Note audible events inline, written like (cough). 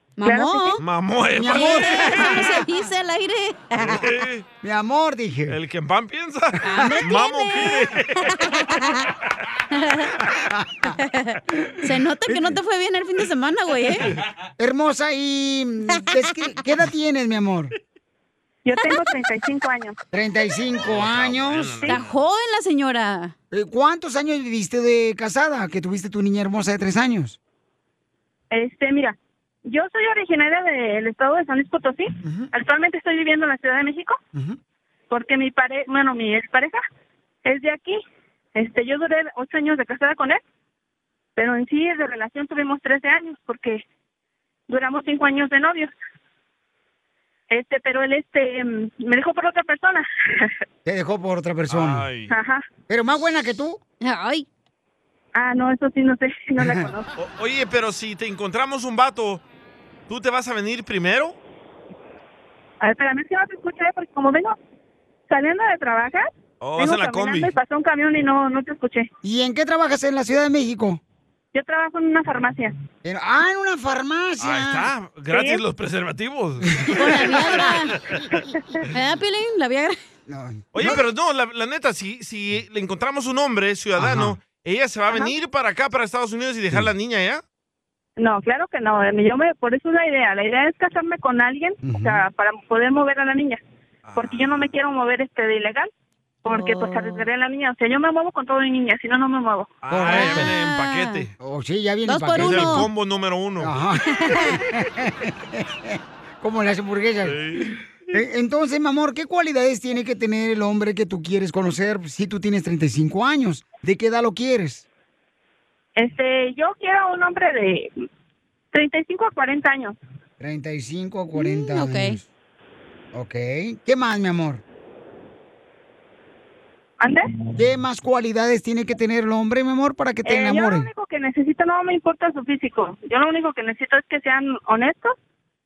Mamó. Mamó, eh, Mi mamó. amor. Se dice al aire. Mi amor, dije. El que en pan piensa. Mamo quiere. (laughs) (laughs) Se nota que no te fue bien el fin de semana, güey. ¿eh? Hermosa, ¿y mm, es que- qué edad tienes, mi amor? Yo tengo 35 años. 35 años. Eh, Está joven la señora. ¿Cuántos años viviste de casada que tuviste tu niña hermosa de tres años? Este, mira, yo soy originaria del estado de San Luis Potosí. Actualmente estoy viviendo en la Ciudad de México porque mi pare, bueno, mi expareja es de aquí. Este, yo duré ocho años de casada con él, pero en sí de relación tuvimos 13 años porque duramos cinco años de novios. Este, pero él este mm, me dejó por otra persona. Te dejó por otra persona. Ajá. Pero más buena que tú. Ay. Ah, no, eso sí no sé, (laughs) (laughs) no la conozco. (laughs) O- Oye, pero si te encontramos un vato, ¿tú te vas a venir primero? A ver, espérame, es que no te escuché porque como vengo saliendo de trabajar, Oh, vengo vas en la caminando combi. y pasó un camión y no, no te escuché. ¿Y en qué trabajas en la Ciudad de México? Yo trabajo en una farmacia. ah, en una farmacia. Ahí está. Gratis los (laughs) preservativos. ¿Verdad, Pilín? La Viagra. Oye, pero no, la, la neta, si, si le encontramos un hombre ciudadano, ella se va a Ajá. venir para acá, para Estados Unidos y dejar la niña ya. No, claro que no. Yo me, por eso es la idea. La idea es casarme con alguien, o sea, para poder mover a la niña, Ah. porque yo no me quiero mover este de ilegal, porque Oh. pues arriesgaré a la niña. O sea, yo me muevo con todo y niña, si no no me muevo. Ah, ya viene en paquete. Oh, sí, ya viene Dos en por paquete. Es el uno. combo número uno. Como las hamburguesas. E- Entonces, mi amor, ¿qué cualidades tiene que tener el hombre que tú quieres conocer si tú tienes 35 años? ¿De qué edad lo quieres? Este, yo quiero un hombre de 35 a 40 años. 35 a 40 ok. años. Ok. ¿Qué más, mi amor? ¿Ande? ¿Qué más cualidades tiene que tener el hombre, mi amor, para que te Eh, yo enamore? lo único que necesito no me importa su físico. Yo lo único que necesito es que sean honestos,